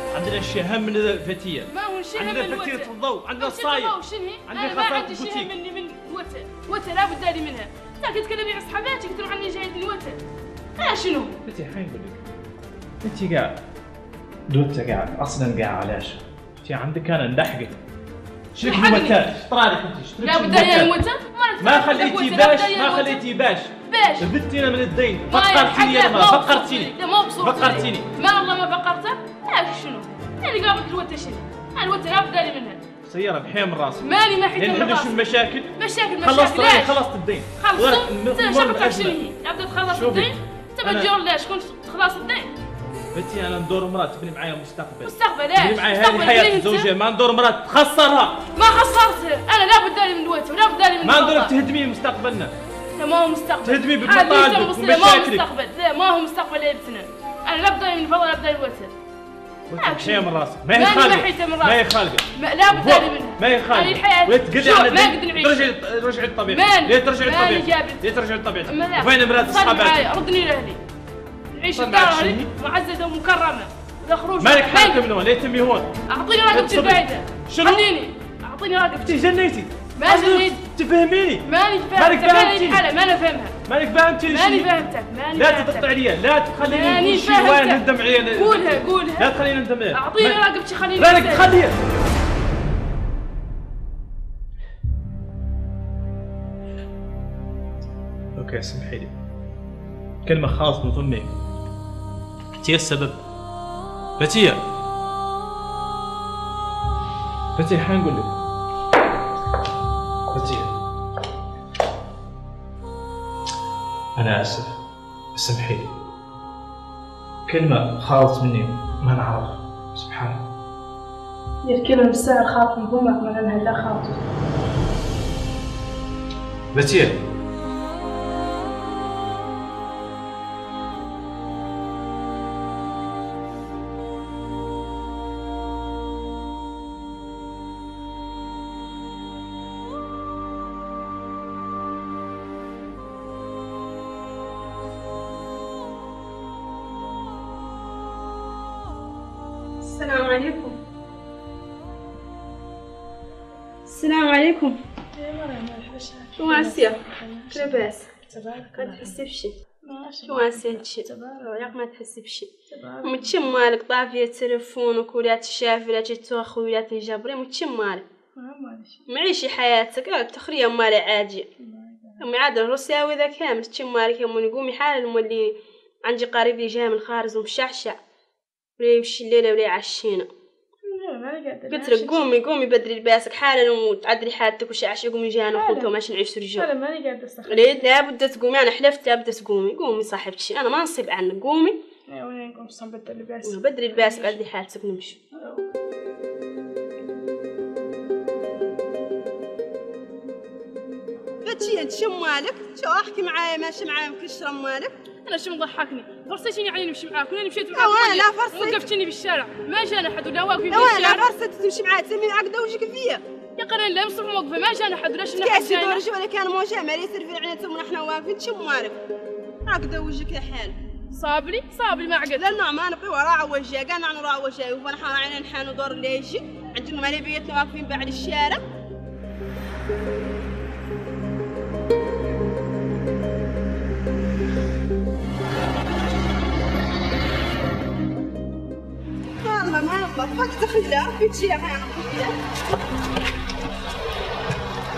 عندنا أشياء أهم من الفتية. ما هو شيء عندنا من فتية الوتر الضوء عندنا الصاير؟ عندنا خسارة عندي شيء بوتيك. مني من وتر. وتر لابد لي منها. أنت على صحاباتك قلت لهم عني جاي من وتر أنا شنو؟ فتيه حين أقول لك. أنت قاعد دوتك قاعد أصلا قاعد علاش؟ انت عندك أنا ندحقك شريك. الموتات طرالك انت شريك لابد لي الموتات. الوتر ما خليتي باش ما خليتي باش باش ذبتينا من الدين ما فقرتيني يا لا، ما ما فقرتيني. لا ما. فقرتيني. ما والله ما فقرتك لا شنو؟ أنا قابلت الوتر شنو؟ أنا الوتر لابد لي منها سيارة بحيم من راسي ماني ما حيت من راسي. المشاكل مشاكل خلصت مشاكل ليش؟ خلصت الدين خلص ولا- انت المهم شغلتك الأزمة. شنو هي؟ تخلص الدين تبى أنا- تجور ليش كنت تخلص الدين بنتي أنا ندور مرات تبني معايا مستقبل. مستقبل تبني ليش؟ معايا هذه الزوجية انت؟ ما ندور مرات تخسرها. ما خسرتها أنا لابد لي من الوتر ولابد لي من ما. ندورك تهدمي مستقبلنا. لا ما هو مستقبل. تهدمي هو ومشاكلك. مستقبل. لا ما هو مستقبل لابتنا أنا لابد لي من الفضاء لابد لي من الوتر بحيم من راسي ما هي من ما هي ما- لابد لي منها ما هي أنا خالقة الحياة تقلي على ما. نقدر نعيش. رجعي ماني- ليه ترجعي جابت. ليه ترجعي لا. وين أصحاباتك؟ معايا. ردني لأهلي. نعيش صار الدار هذه؟ معززه ومكرمة لا خروج مالك ما حالك. من هون ليه تمي هون اعطيني رقبتي تصبري. البعيده شنو؟ خليني أعطيني أنت رقبتي جنيتي ما جنيت. تفهميني ماني مالك فاهمتك فهمتي. ماني الحالة ما أنا فاهمها مالك فهمتي ماني شيء فاهمتك ماني لا. تقطع عليا لا تخليني ماني وين فاهمتك. ندم عليا قولها قولها لا تخليني ندم عليا اعطيني رقبتي خليني مالك أستاهل. خليها أوكي سمحي لي كلمة خاص من فمي انت هي السبب. فتية. فتية حنقول لك؟ فتية. أنا آسف. سمحي لي كلمة خالص مني ما نعرف. سبحان الله. يركلهم السعر خاطر همك من أنها لا خاطر. بتيه السلام عليكم. السلام عليكم. شو عسير لاباس. ما تحسي بشي؟ شو عسير هادشي؟ ياك ما تحسي بشي. متشم مالك طافية تلفونك ولا تشافي ولا تتوخي ولا تجبري متشم مالك. معيشي حياتك آه تخريا مالي عادي أمي عاد الروسياوي ذا كامل تشم مالك يا موني قومي حالا مولي عندي قريبي جاي من الخارج ومشعشع ولا يمشي الليلة ولا يعشينا. قلت لك قومي قومي بدري لباسك حالا وتعدلي حالتك وشعشي قومي جانا حالا. وخوته ماشي نعيش رجال. أنا ماني قاعدة أستخدم. ريت لابد تقومي أنا حلفت لابد تقومي. قومي صاحبتي أنا ما نصيب عنك قومي. وين نقوم صنبت اللباس بدري الباس بعدي حالتك نمشي هادشي انت شم مالك؟ شو أحكي معايا؟ ماشي معايا مكشرة مالك. أنا شو مضحكني؟ فرصتيني يعني نمشي معاك وأنا مشيت لا معاك وين، لا؟ فرصتي. وقفتني بالشارع. ما جانا حد ولا واقفين لا وين لا فرصة تمشي معايا تسمي عقده وجهك فيا يا قرين لا مصطفى موقفه ما جانا حد ولا شفنا حد. دور رجل ولا كان مو جامع يصير في عينتهم ونحن واقفين شم مالك عقده وجهك يا حال صابلي صابلي ما عقد لأنه ما نبقي وراء وجهي قال نحن وراء وجهي ونحن عينين حان دور اللي يجي عندنا مالي بيتنا واقفين بعد الشارع. والله ما نبقى فقط خلاف في شيء